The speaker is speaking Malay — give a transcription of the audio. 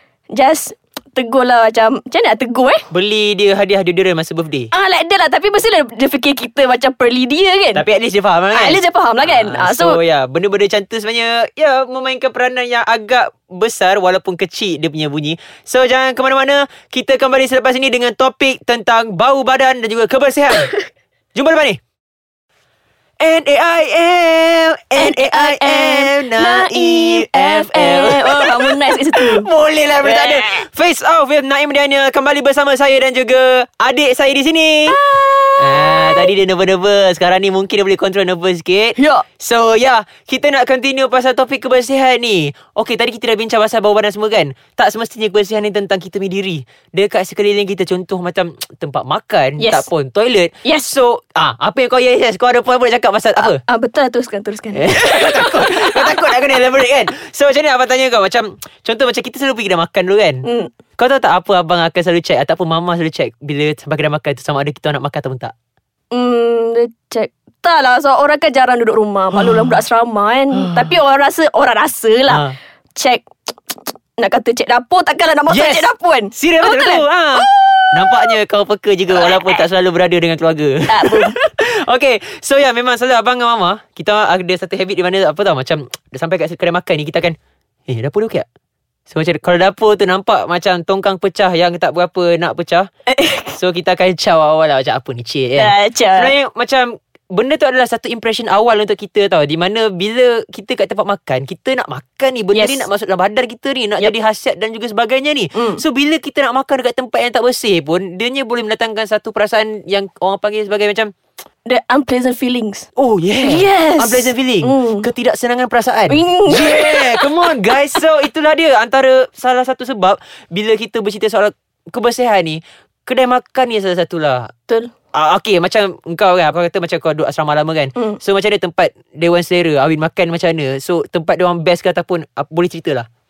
Just Tegur lah macam Macam mana nak tegur eh Beli dia hadiah deodorant masa birthday Ah like dia lah Tapi mestilah dia fikir kita Macam perli dia kan Tapi at least dia faham lah kan Ah, at least dia faham lah kan? Ah, Ah, So, so- ya yeah, Benda-benda macam tu sebenarnya Ya yeah, memainkan peranan yang agak besar Walaupun kecil dia punya bunyi So jangan ke mana-mana Kita kembali selepas ini dengan topik Tentang bau badan dan juga kebersihan Jumpa lepas ni N-A-I-M N-A-I-M Naim FM Oh harmonize kat situ Boleh lah Boleh tak Eh. ada Face off with Naim Dania Kembali bersama saya dan juga Adik saya di sini Ah, tadi dia nervous-nervous Sekarang ni mungkin dia boleh control nervous sikit Ya. So ya yeah, Kita nak continue pasal topik kebersihan ni Okay tadi kita dah bincang pasal bau badan semua kan Tak semestinya kebersihan ni tentang kita punya diri Dekat sekeliling kita Contoh macam tempat makan Yes. Tak pun toilet Yes. So ah, Apa yang kau yes, yes Kau ada point boleh cakap pasal apa Ah betul lah teruskan teruskan. Eh, kau takut Kau takut nak kena elaborate kan So macam ni abang tanya kau Macam Contoh macam kita selalu pergi kedai makan dulu kan Hmm. Kau tahu tak apa abang akan selalu check Ataupun mama selalu check Bila sampai kedai makan tu Sama ada kita nak makan ataupun tak Hmm, dia check. Tak lah, so orang kan jarang duduk rumah. Maklumlah budak asrama kan. Tapi orang rasa, orang rasa lah. Ah. Check. Nak kata cek dapur, takkanlah nak makan Yes. cek dapur kan. Serius Ah, betul kan? tu ha. Nampaknya kau peka juga Walaupun tak selalu berada dengan keluarga Tak pun. Okay So ya yeah, memang selalu abang dengan mama Kita ada satu habit di mana Apa tau macam Dah sampai kat kedai makan ni Kita akan Eh dapur dia okey tak? So macam kalau dapur tu nampak macam tongkang pecah yang tak berapa nak pecah So kita akan caw awal lah macam apa ni cik kan Dah, cek. Sebenarnya macam Benda tu adalah satu impression awal untuk kita tau Di mana bila kita kat tempat makan Kita nak makan ni Benda Yes. yes. ni nak masuk dalam badan kita ni Nak Yup. yep. jadi hasiat dan juga sebagainya ni Mm. So bila kita nak makan dekat tempat yang tak bersih pun Dianya boleh mendatangkan satu perasaan yang orang panggil sebagai macam The unpleasant feelings. Oh yeah Yes. Unpleasant feeling Mm. Ketidaksenangan perasaan Mm. Yeah Come on guys So itulah dia Antara salah satu sebab Bila kita bercerita soal kebersihan ni Kedai makan ni salah satulah Betul. Ah, okay macam engkau kan Apa kata macam kau duduk asrama lama kan Hmm. So macam ada tempat Dewan selera Awin makan macam mana So tempat dewan best ke ataupun uh, Boleh cerita lah